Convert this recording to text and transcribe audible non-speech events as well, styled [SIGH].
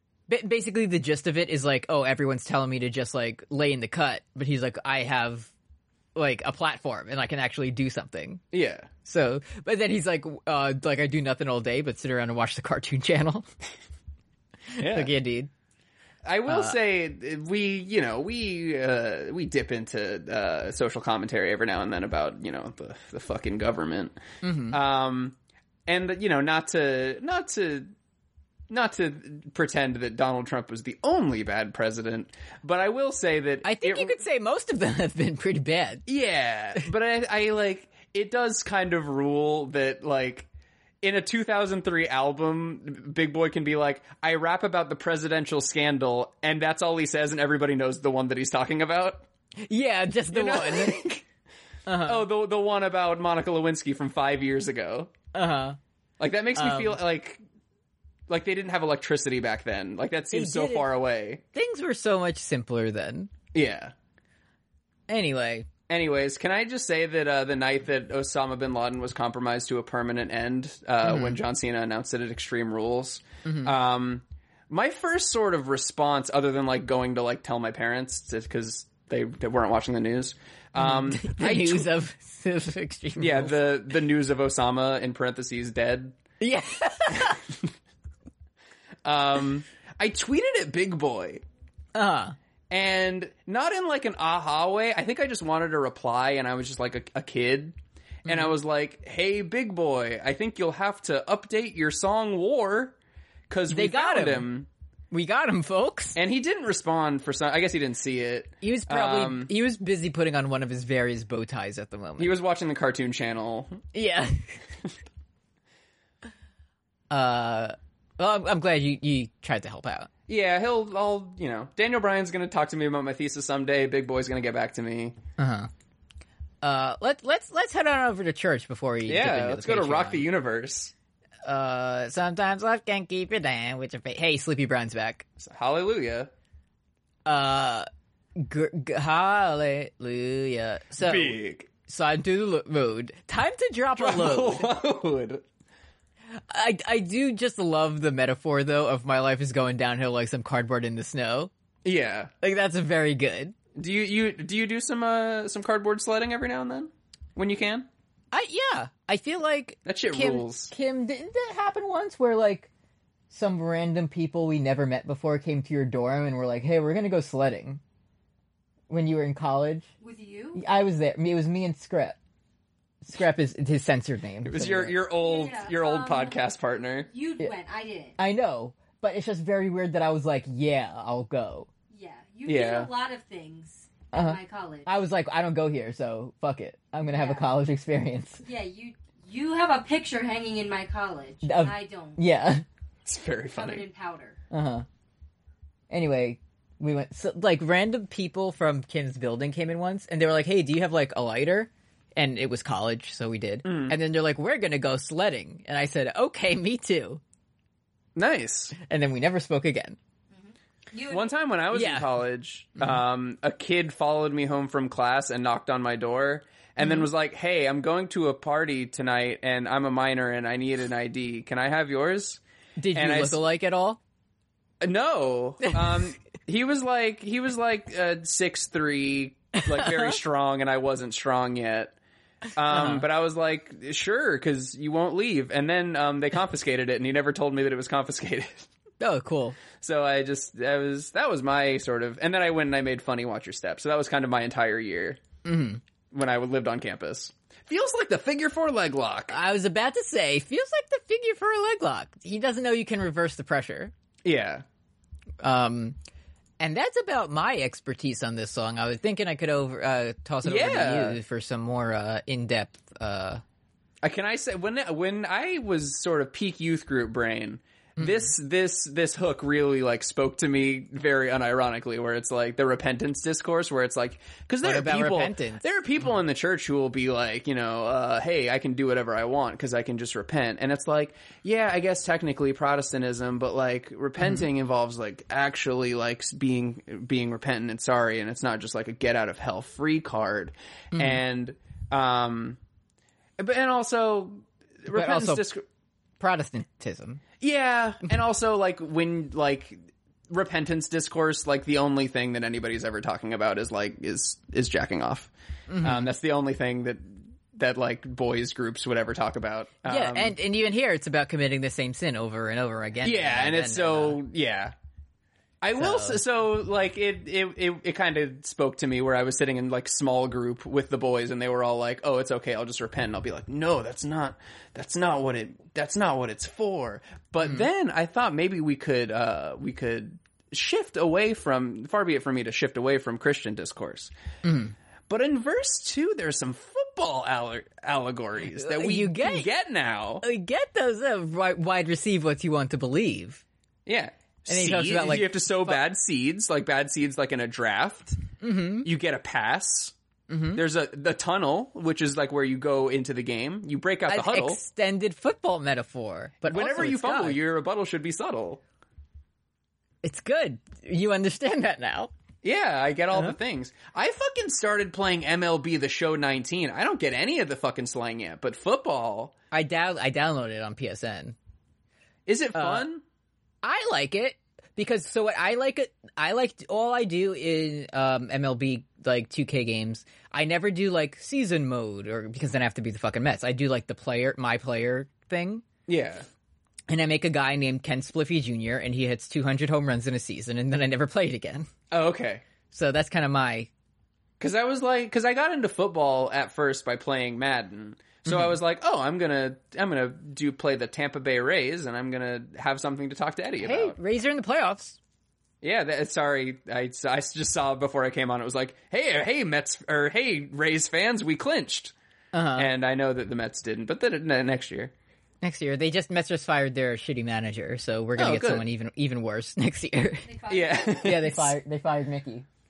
Ba basically the gist of it is like oh everyone's telling me to just like lay in the cut but he's like i have like a platform and i can actually do something Yeah. so but then he's like uh like i do nothing all day but sit around and watch the [LAUGHS] cartoon channel Yeah. like indeed I will Uh, say we, you know, we uh we dip into uh social commentary every now and then about, you know, the the fucking government. Mm-hmm. Um and you know, not to not to not to pretend that Donald Trump was the only bad president, but I will say that i think it- you could say most of them have been pretty bad yeah, but I, I like it does kind of rule that like in a 2003 album, Big Boy can be like, I rap about the presidential scandal, and that's all he says, and everybody knows the one that he's talking about. yeah just the one Oh, the the one about Monica Lewinsky from five years ago. uh-huh Like that makes me feel like like they didn't have electricity back then. Like that seems so didn't. far away. things were so much simpler then. Yeah. [LAUGHS] Anyway, Anyways, can I just say that uh, the night that Osama bin Laden was compromised to a permanent end, uh, when John Cena announced it at Extreme Rules, um, my first sort of response, other than like going to like tell my parents because they, they weren't watching the news, um, the I news tw- of, [LAUGHS] of extreme. yeah rules. [LAUGHS] the the news of Osama in parentheses dead. yeah. Um, I tweeted at Big Boy. Uh, and not in like an aha way. I think I just wanted to reply, and I was just like a, a kid, and I was like, "Hey, big boy, I think you'll have to update your song War because we They got found him." we got him, folks. And he didn't respond for some. I guess he didn't see it. He was probably Um, he was busy putting on one of his various bow ties at the moment. He was watching the Cartoon Channel. [LAUGHS] yeah. uh, well, I'm, I'm glad you you tried to help out. Yeah, he'll. I'll. You know, Daniel Bryan's gonna talk to me about my thesis someday. Big boy's gonna get back to me. Uh, let let's let's head on over to church before we dip into Yeah, the let's go to Rock Patreon. the Universe. Uh, sometimes life can keep you down with your fa- Hey, Sleepy Brown's back. Hallelujah. uh g- g- hallelujah so Big. sign to the lo- road time to drop a load [LAUGHS] Load. I, I do just love the metaphor though of my life is going downhill like some cardboard in the snow Yeah. like that's very good Do you, you do you do some uh some cardboard sledding every now and then when you can? i yeah i feel like That shit kim, rules. kim didn't that happen once where like some random people we never met before came to your dorm and were like hey we're gonna go sledding when you were in college With you? i was there it was me and script Scrap is his censored name. It was your your old Yeah, your old um, podcast partner. You went. I didn't. I know, but it's just very weird that I was like, yeah, I'll go. Yeah. You Yeah. did a lot of things Uh-huh. at my college. I was like, I don't go here, so fuck it. I'm gonna have a Yeah. college [LAUGHS] experience. yeah. You you have a picture hanging in my college. Of- I don't. Yeah. [LAUGHS] It's very Covered funny. in powder. Uh huh. Anyway, we went so, like random people from Kim's building came in once, and they were like, "Hey, do you have like a lighter?" And it was college, so we did. Mm. And then they're like, "We're gonna go sledding," and I said, "Okay, me too." Nice. And then we never spoke again. You One time when I was Yeah. in college, um, a kid followed me home from class and knocked on my door and then was like, Hey, I'm going to a party tonight and I'm a minor and I need an ID. Can I have yours? Did And you I look s- alike at all? Uh, [LAUGHS] No. Um, he was like, he was like, uh, six, three, like [LAUGHS] very strong and I wasn't strong yet. Um, but I was like, sure, cause you won't leave. And then, um, they confiscated it and he never told me that it was confiscated. [LAUGHS] Oh, cool. So I just that was that was my sort of, and then I went and I made Funny Watch Your Step. So that was kind of my entire year when I lived on campus. Mm-hmm. Feels like the figure four leg lock. I was about to say, feels like the figure for a leg lock. He doesn't know you can reverse the pressure. Yeah, Um, and that's about my expertise on this song. I was thinking I could over uh, toss it Yeah. over to you for some more uh, in depth. Uh, Uh, can I say when when I was sort of peak youth group brain, Mm-hmm. this this this hook really like spoke to me very unironically. Where it's like the repentance discourse, where it's like because there What are about people repentance? Mm-hmm. there are people in the church who will be like, you know, uh, hey, I can do whatever I want because I can just repent, and it's like, yeah, I guess technically Protestantism, but like Mm-hmm. repenting involves like actually like s- being being repentant and sorry, and it's not just like a get out of hell free card, Mm-hmm. and um. But and also repentance also- disc- Protestantism. yeah, and also like when like repentance discourse, like the only thing that anybody's ever talking about is like is is jacking off. Mm-hmm. Um, that's the only thing that that like boys groups would ever talk about. Yeah, Um, and, and even here, it's about committing the same sin over and over again. yeah, and it's then, uh, so yeah. I will So- s- so like it it it, it kind of spoke to me where I was sitting in like small group with the boys and they were all like, "Oh, it's okay, I'll just repent." And I'll be like, "No, that's not that's not what it that's not what it's for." But then I thought maybe we could uh we could shift away from far be it from me to shift away from Christian discourse. Mm-hmm. But in verse 2 there's some football aller- allegories that we You get- can Uh, get now. we get those uh, wi- wide receive what you want to believe. Yeah. And he talks about, like, you have to sow bad seeds, like bad seeds, like in a draft. Mm-hmm. You get a pass. Mm-hmm. There's a the tunnel, which is like where you go into the game. You break out the An huddle. extended football metaphor. But also Whenever you it's fumble, not. your rebuttal should be subtle. it's good. You understand that now. Yeah, I get all Uh-huh. the things. I fucking started playing MLB The Show 19. I don't get any of the fucking slang yet, but football I down I downloaded it on PSN. is Uh, it fun? I like it because so what I like it I like all I do in um, MLB like 2K games. I never do like season mode or because then I have to be the fucking Mets. I do like the player my player thing. yeah, And I make a guy named Ken Spliffy Jr. and he hits 200 home runs in a season and then I never play it again. oh, okay. So that's kind of my Cause I was like, cause I got into football at first by playing Madden. So Mm-hmm. I was like, oh, I'm gonna, I'm gonna do play the Tampa Bay Rays and I'm gonna have something to talk to Eddie hey about. Razor in the playoffs. Yeah, that, sorry. I, I just saw before I came on, it was like, hey, hey, Mets, or hey, Rays fans, we clinched. Uh-huh. And I know that the Mets didn't, but then uh, next year. Next year, they just Mets just fired their shitty manager, so we're gonna Oh, get good. someone even even worse [LAUGHS] next year. They called Yeah. him- [LAUGHS] yeah, they fired they fired Mickey.